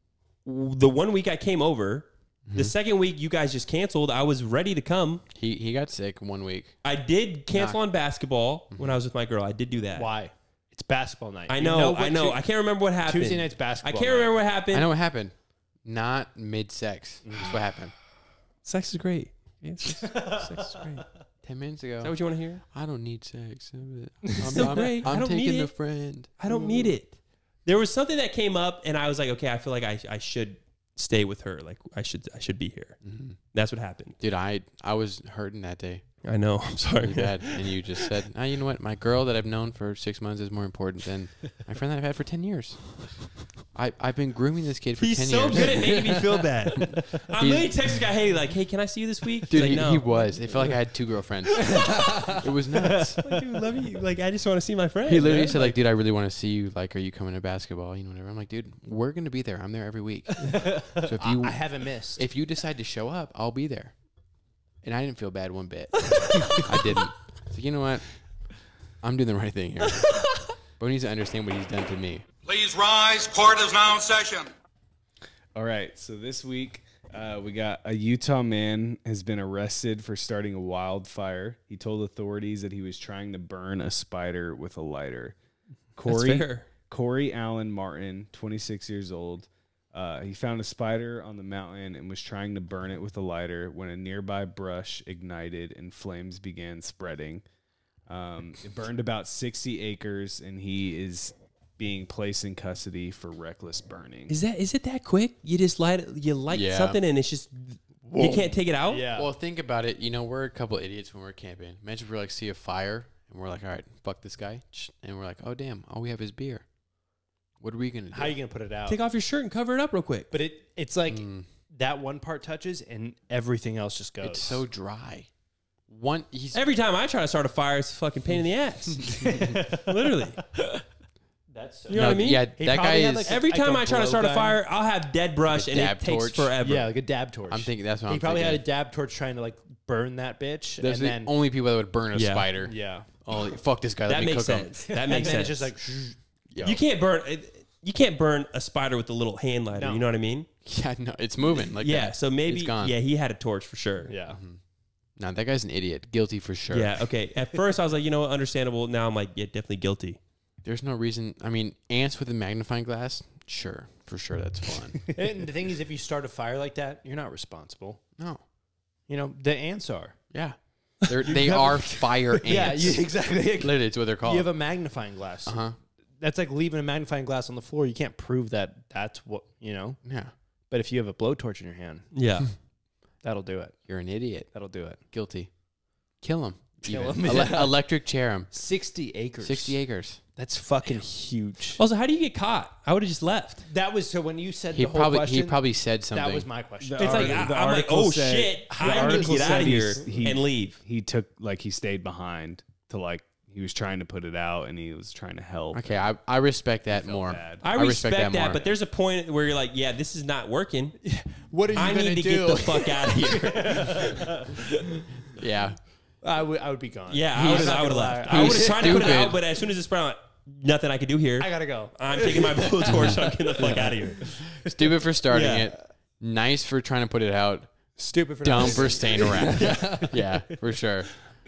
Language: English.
The one week I came over, the second week you guys just canceled. I was ready to come. He he got sick one week. I did cancel on basketball when I was with my girl. I did do that. Why? It's basketball night. I You know, what I know. Tu- I can't remember what happened. Tuesday night's I basketball. can't remember what happened. I know what happened. Not mid sex. That's what happened. Sex is great. Yeah, sex, sex is great. Is Ten minutes that ago. what you want to hear? I don't need sex. I'm, I'm- so I'm- great. I I'm don't taking need the it. friend. I don't need it. There was something that came up, and I was like, okay, I feel like I, I should stay with her. Like I should I should be here. That's what happened. Dude, I I was hurting that day. I know. I'm sorry. pretty bad. And you just said, ah, you know what? My girl that I've known for six months is more important than my friend that I've had for 10 years. I, I've been grooming this kid for He's 10 so years. good at making me feel bad. I'm He's- literally texting guy, hey, like, hey, can I see you this week? He's Dude, like, he, no. he was. It felt like I had two girlfriends. it was nuts. Like, dude, love you. Like, I just want to see my friend. He literally man. said, like, dude, I really want to see you. Like, are you coming to basketball? You know, whatever. I'm like, dude, we're going to be there. I'm there every week. So if you, I haven't missed. if you decide to show up, I'll be there. And I didn't feel bad one bit. I didn't. It's like, you know what? I'm doing the right thing here. Bo needs to understand what he's done to me. Please rise. Court is now in session. All right. So this week, uh, we got a Utah man has been arrested for starting a wildfire. He told authorities that he was trying to burn a spider with a lighter. Corey fair. Corey Allen Martin, 26 years old. Uh, he found a spider on the mountain and was trying to burn it with a lighter when a nearby brush ignited and flames began spreading. Um, it burned about 60 acres, and he is being placed in custody for reckless burning. Is that is it that quick? You just light you light Yeah. something and it's just you can't take it out. yeah. Well, think about it. You know, we're a couple idiots when we're camping. Imagine if we like see a fire and we're like, all right, fuck this guy. Ch- And we're like, oh, damn, all we have is beer. What are we going to do? How are you gonna put it out? Take off Hmm. your shirt and cover it up real quick. But it it's like that one part touches and everything else just goes. it's so dry. One, he's Every time I try to start a fire, it's a fucking pain in the ass. Literally, that's so you know what I mean? Yeah, He that guy probably had, is. like, Every I time go I try to blow start a guy. fire, I'll have dead brush a and it dab takes torch. forever. yeah, like a dab torch. I'm thinking that's what he I'm probably thinking. had a dab torch trying to like burn that bitch, Those and are then the only people that would burn a Yeah. spider. yeah, Oh, fuck this guy. Let that me makes cook him. sense. That and makes then sense. it's just like Yo. you can't burn. It, you can't burn a spider with a little hand lighter. No. You know what I mean? Yeah, no, it's moving. Like yeah. that. So maybe. It's gone. Yeah, he had a torch for sure. yeah. Mm-hmm. No, that guy's an idiot. Guilty for sure. Yeah. Okay. At first, I was like, you know, what, understandable. Now I'm like, yeah, definitely guilty. There's no reason. I mean, ants with a magnifying glass. Sure, for sure, that's fun. and the thing is, if you start a fire like that, you're not responsible. no, You know the ants are. yeah, They're, they are fire ants. Yeah, you, exactly. Literally, it's what they're called. You have a magnifying glass. uh huh. That's like leaving a magnifying glass on the floor. You can't prove that that's what you know. Yeah, But if you have a blowtorch in your hand, Yeah. that'll do it. you're an idiot. That'll do it. Guilty. Kill him. Kill even. him, Ele- yeah. electric chair him. Sixty acres. Sixty acres. That's fucking huge. also, how do you get caught? I would have just left. That was so when you said He the whole probably question. he probably said something. that was my question. The It's like, arti- the I, am like, article oh said- shit, the I'm gonna article get out said of here he's- he- and leave. He took like he stayed behind to like he was trying to put it out and he was trying to help. okay. I, I respect that more. bad. I respect, that, more. but there's a point where you're like, yeah, this is not working. What are you I gonna need to do? get the fuck out of here. yeah. I would I would be gone. yeah, I would, I would have left. I He would was have tried to put it stupid. out, but as soon as it spread, I'm like, nothing I could do here. I gotta go. I'm taking my blowtorch. I'm getting the fuck out of here. Stupid for starting Yeah. it. Nice for trying to put it out. Stupid for Dumb for staying around. yeah. for sure.